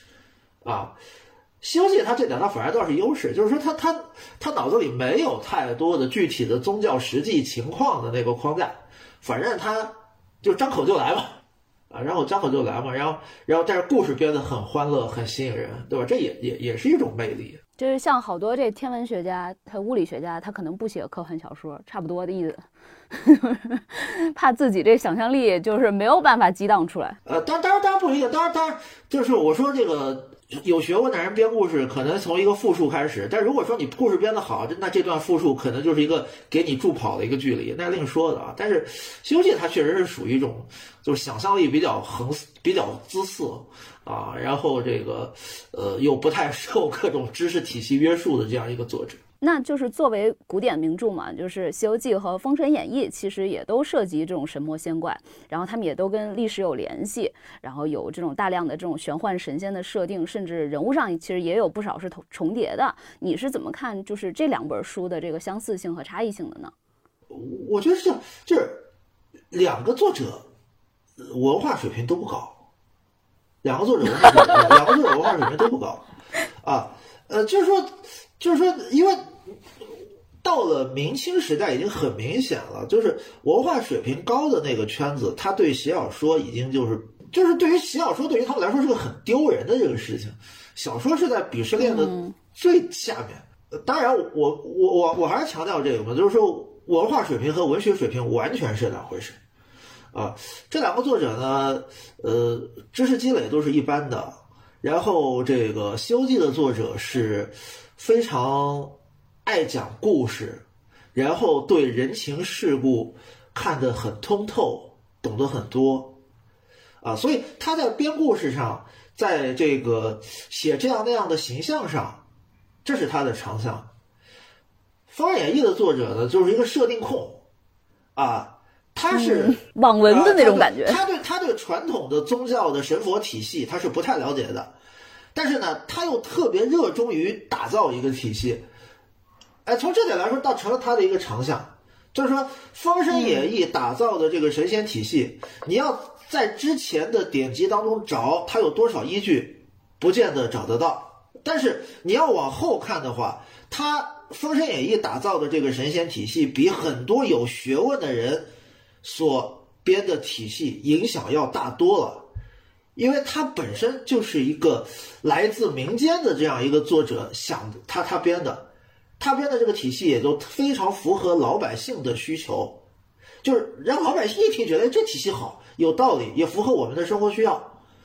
啊，《西游记》它这点它反而倒是优势，就是说他他他脑子里没有太多的具体的宗教实际情况的那个框架，反正他就张口就来嘛，啊，然后张口就来嘛，然后然后但是故事编得很欢乐，很吸引人，对吧？这也也也是一种魅力。就是像好多这天文学家、他物理学家，他可能不写科幻小说，差不多的意思，怕自己这想象力就是没有办法激荡出来。呃，当当然当然不一样，当然当然就是我说这个。有学问的人编故事，可能从一个复数开始。但如果说你故事编得好，那这段复数可能就是一个给你助跑的一个距离，那另说的啊。但是《西游记》它确实是属于一种，就是想象力比较横、比较姿色啊，然后这个呃又不太受各种知识体系约束的这样一个作者。那就是作为古典名著嘛，就是《西游记》和《封神演义》，其实也都涉及这种神魔仙怪，然后他们也都跟历史有联系，然后有这种大量的这种玄幻神仙的设定，甚至人物上其实也有不少是重重叠的。你是怎么看就是这两本书的这个相似性和差异性的呢？我觉得是这样，就是两个作者文化水平都不高，两个作者文化水平，两个作者文化水平都不高啊，呃，就是说，就是说，因为。到了明清时代，已经很明显了，就是文化水平高的那个圈子，他对写小说已经就是就是对于写小说，对于他们来说是个很丢人的这个事情。小说是在鄙视链的最下面。当然，我我我我还是强调这个嘛，就是说文化水平和文学水平完全是两回事。啊，这两个作者呢，呃，知识积累都是一般的。然后这个《西游记》的作者是非常。爱讲故事，然后对人情世故看得很通透，懂得很多，啊，所以他在编故事上，在这个写这样那样的形象上，这是他的长项。《封神演义》的作者呢，就是一个设定控，啊，他是网文的那种感觉，他对他对传统的宗教的神佛体系他是不太了解的，但是呢，他又特别热衷于打造一个体系。哎，从这点来说，倒成了他的一个长项，就是说《封神演义》打造的这个神仙体系，你要在之前的典籍当中找它有多少依据，不见得找得到。但是你要往后看的话，他《封神演义》打造的这个神仙体系，比很多有学问的人所编的体系影响要大多了，因为他本身就是一个来自民间的这样一个作者想他他编的。他编的这个体系也就非常符合老百姓的需求，就是让老百姓一听觉得这体系好，有道理，也符合我们的生活需要，